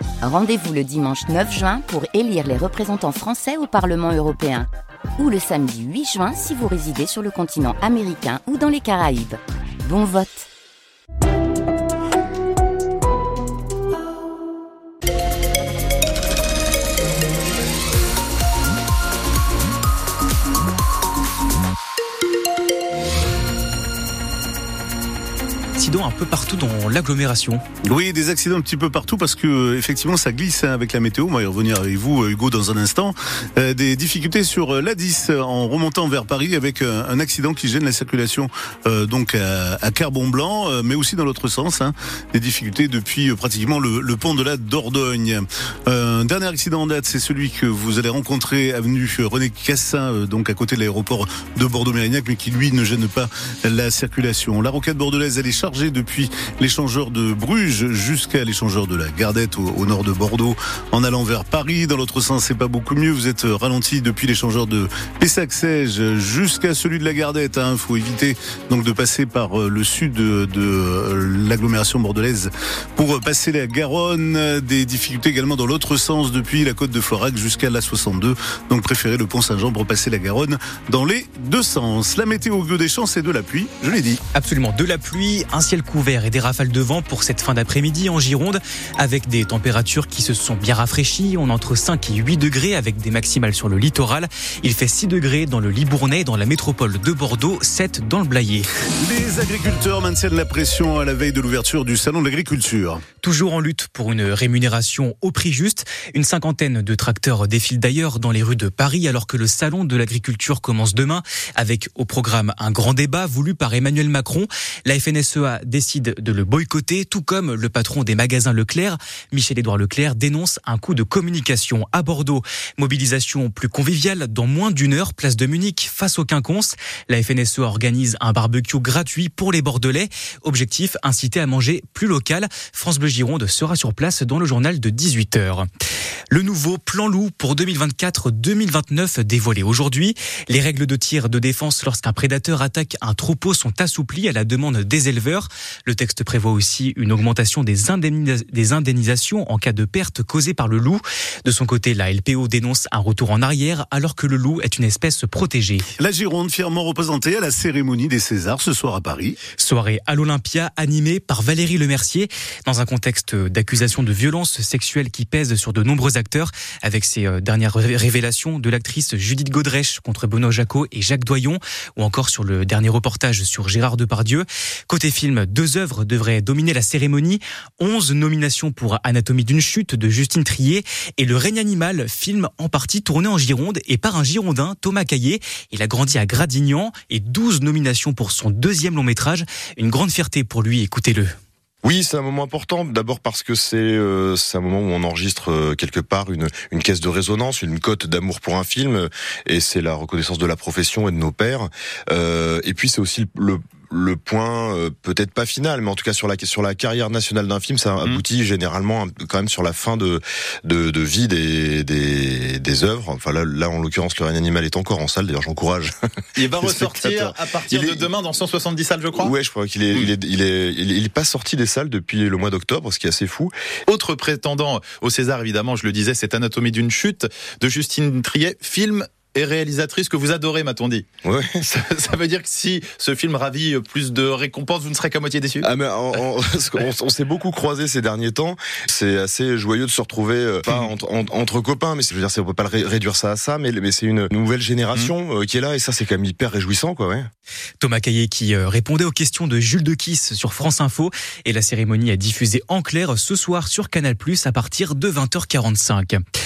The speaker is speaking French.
Rendez-vous le dimanche 9 juin pour élire les représentants français au Parlement européen. Ou le samedi 8 juin si vous résidez sur le continent américain ou dans les Caraïbes. Bon vote un peu partout dans l'agglomération. Oui, des accidents un petit peu partout parce que euh, effectivement ça glisse hein, avec la météo. On va y revenir avec vous, euh, Hugo, dans un instant. Euh, des difficultés sur l'A10 en remontant vers Paris avec un accident qui gêne la circulation donc à, Carbon-Blanc, mais aussi dans l'autre sens. Hein. des difficultés depuis pratiquement le, pont de la Dordogne. Un dernier accident en date, c'est celui que vous allez rencontrer avenue René Cassin, donc à côté de l'aéroport de Bordeaux-Mérignac, mais qui lui ne gêne pas la circulation. La rocade bordelaise, elle est chargée depuis l'échangeur de Bruges jusqu'à l'échangeur de la Gardette au, nord de Bordeaux en allant vers Paris. Dans l'autre sens, c'est pas beaucoup mieux. Vous êtes ralenti depuis l'échangeur de Pessac-Sège jusqu'à celui de la Gardette. Il hein. faut éviter donc de passer par euh, le sud de, euh, l'agglomération bordelaise pour passer la Garonne. Des difficultés également dans l'autre sens depuis la côte de Florac jusqu'à la 62. Donc préférez le pont Saint-Jean pour passer la Garonne dans les deux sens. La météo au des champs, c'est de la pluie, je l'ai dit. Absolument, de la pluie, un ciel couvert et des rafales de vent pour cette fin d'après-midi en Gironde, avec des températures qui se sont bien rafraîchies. On entre 5 et 8 degrés avec des maximales sur le littoral. Il fait 6 degrés dans le Libournais, dans la métropole de Bordeaux, 7 dans le Blayais. Les agriculteurs maintiennent la pression à la veille de l'ouverture du salon de l'agriculture. Toujours en lutte pour une rémunération au prix juste, une cinquantaine de tracteurs défilent d'ailleurs dans les rues de Paris alors que le salon de l'agriculture commence demain avec au programme un grand débat voulu par Emmanuel Macron. La FNSEA décide de le boycotter, tout comme le patron des magasins Leclerc, Michel-Édouard Leclerc, dénonce un coup de communication à Bordeaux. Mobilisation plus conviviale dans moins d'une heure, place de Munich, face au quinconce. La FNSE organise un barbecue gratuit pour les Bordelais. Objectif, inciter à manger plus local. France Bleu Gironde sera sur place dans le journal de 18h. Le nouveau plan loup pour 2024-2029 dévoilé aujourd'hui. Les règles de tir de défense lorsqu'un prédateur attaque un troupeau sont assouplies à la demande des éleveurs. Le texte prévoit aussi une augmentation des, indemnisations en cas de perte causée par le loup. De son côté, la LPO dénonce un retour en arrière alors que le loup est une espèce protégée. La Gironde fièrement représentée à la cérémonie des Césars ce soir à Paris. Soirée à l'Olympia animée par Valérie Lemercier dans un contexte d'accusation de violence sexuelle qui pèse sur de nombreux avec ces euh, dernières révélations de l'actrice Judith Godrèche contre Benoît Jacot et Jacques Doyon ou encore sur le dernier reportage sur Gérard Depardieu. Côté film, deux œuvres devraient dominer la cérémonie. Onze nominations pour Anatomie d'une chute de Justine Trier et Le règne animal, film en partie tourné en Gironde et par un Girondin, Thomas Caillé. Il a grandi à Gradignan et 12 nominations pour son deuxième long métrage. Une grande fierté pour lui, écoutez-le. Oui, c'est un moment important. D'abord parce que c'est euh, un moment où on enregistre euh, quelque part une, une caisse de résonance, une cote d'amour pour un film, et c'est la reconnaissance de la profession et de nos pères. Euh, et puis c'est aussi le point euh, peut-être pas final, mais en tout cas sur la sur la carrière nationale d'un film, ça mm. aboutit généralement quand même sur la fin de de, de vie des, des des œuvres. Enfin là, là en l'occurrence, le règne animal est encore en salle. D'ailleurs, j'encourage. Il va ressortir à partir de demain dans 170 salles, je crois. Ouais, je crois qu'il est, il est, il est, il est, pas sorti des salles depuis le mois d'octobre, ce qui est assez fou. Autre prétendant au César, évidemment, je le disais, c'est Anatomie d'une chute de Justine Triet, film et réalisatrice que vous adorez, m'a-t-on dit. Ouais. Ça, veut dire que si ce film ravit plus de récompenses, vous ne serez qu'à moitié déçu Ah mais on, s'est beaucoup croisé ces derniers temps. C'est assez joyeux de se retrouver euh, pas entre, copains, mais je veux dire, on peut pas réduire ça à ça, mais, mais c'est une nouvelle génération mmh. euh, qui est là et ça c'est quand même hyper réjouissant, quoi. Ouais. Thomas Caillé qui euh, répondait aux questions de Jules de Kiss sur France Info et la cérémonie a diffusé en clair ce soir sur Canal+ à partir de 20h45.